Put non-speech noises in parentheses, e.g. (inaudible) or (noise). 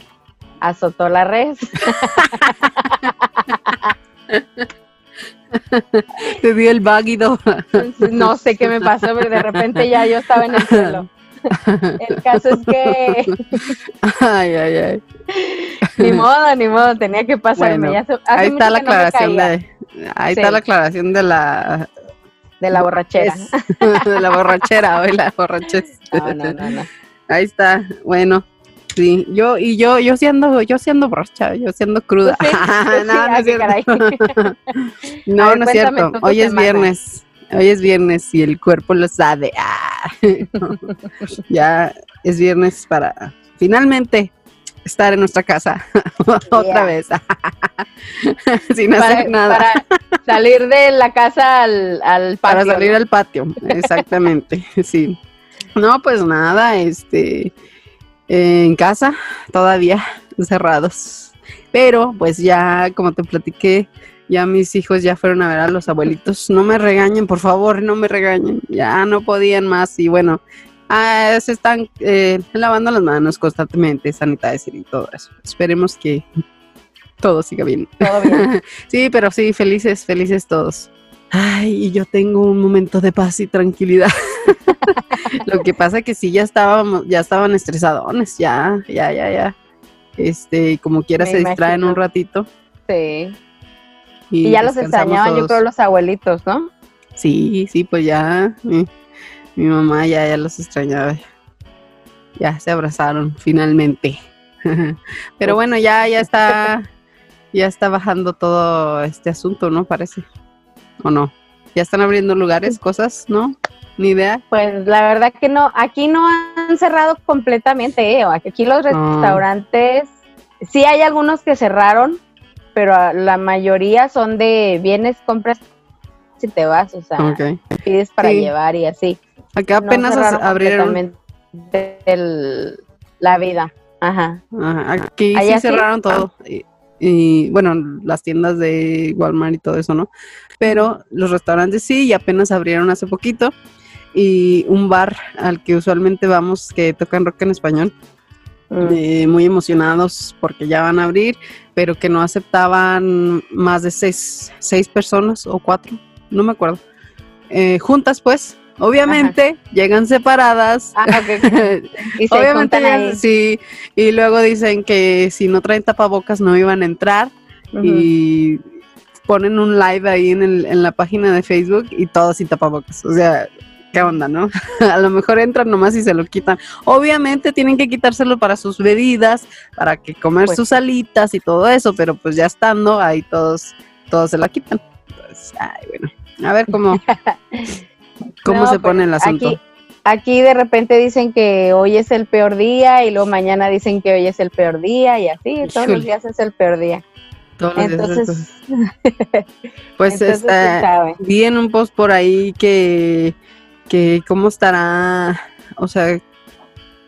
azotó la red. (laughs) Te dio el váguido. No sé qué me pasó, pero de repente ya yo estaba en el suelo. El caso es que (laughs) Ay, ay, ay. (laughs) Ni modo, ni modo, tenía que pasarme. Bueno, ya se- hace Ahí mucho está la que Ah, no me aclaración caía de. Ahí Sí. está la aclaración de la. de la borrachera. de (laughs) la borrachera, hoy la borrachez. (laughs) No, no, no, no. Ahí está, bueno. Sí, yo y yo yo siendo yo siendo borracha, yo siendo cruda. Pues sí, (laughs) sí, no, (laughs) no ah, es qué cierto. caray. A No, ver, no es cuéntame cierto. tú tu Hoy es semana. viernes. Hoy es viernes y el cuerpo lo sabe. Ah. (laughs) ya es viernes para finalmente estar en nuestra casa (laughs) otra Yeah. vez. (laughs) Sin Para, hacer nada. Para, para salir de la casa al, al patio. salir ¿no? al patio. Exactamente. (laughs) sí. No, pues nada, este en casa todavía encerrados. Pero pues ya como te platiqué, ya mis hijos ya fueron a ver a los abuelitos. No me regañen, por favor, no me regañen. Ya no podían más y bueno, ah, se están eh, lavando las manos constantemente, sanitizer y todo eso. Esperemos que todo siga bien. Todo (laughs) bien. Sí, pero sí, felices, felices todos. Ay, y yo tengo un momento de paz y tranquilidad. (laughs) Lo que pasa que sí ya estábamos, ya estaban estresadones, ya, ya, ya, ya. Este, y como quiera Me se distraen imagino. un ratito. Sí. Y, ya los descansamos extrañaban, yo todos. creo, los abuelitos, ¿no? Sí, sí, pues ya. Mi, mi mamá ya, ya los extrañaba. Ya se abrazaron finalmente. (laughs) Pero bueno, ya, ya está, ya está bajando todo este asunto, ¿no? Parece. ¿O no? Ya están abriendo lugares, cosas, ¿no? Ni idea. Pues la verdad que no, aquí no han cerrado completamente, ¿eh? aquí los No. restaurantes, sí hay algunos que cerraron, pero a- la mayoría son de vienes, compras si te vas, o sea, Ok. pides para Sí. llevar y así. Acá No apenas as- cerraron abrieron. completamente el- la vida, ajá. Ajá, aquí sí ¿Allá sí? cerraron todo. Y, y, bueno, las tiendas de Walmart y todo eso, ¿no? Pero los restaurantes sí, y apenas abrieron hace poquito. Y un bar al que usualmente vamos, que tocan rock en español, Mm. eh, muy emocionados porque ya van a abrir, pero que no aceptaban más de seis, seis personas o cuatro, no me acuerdo. Eh, juntas, pues, obviamente, llegan separadas. Ah, (laughs) ok. (laughs) Y se Obviamente juntan ya- ahí. sí, y luego dicen que si no traen tapabocas no iban a entrar Ujú. y ponen un live ahí en, el- en la página de Facebook y todos sin tapabocas, o sea, qué onda, ¿no? (laughs) a lo mejor entran nomás y se lo quitan. Obviamente tienen que quitárselo para sus bebidas, para que comer Pues sus alitas y todo eso, pero pues ya estando ahí todos todos se la quitan. Entonces, ay, bueno, a ver (laughs) cómo cómo No, se pues, pone el asunto. Aquí, aquí de repente dicen que hoy es el peor día y luego mañana dicen que hoy es el peor día y así, todos Híjole. los días es el peor día. Todos los días es esto. Entonces, pues entonces esta- se sabe. vi en un post por ahí que, que cómo estará, o sea,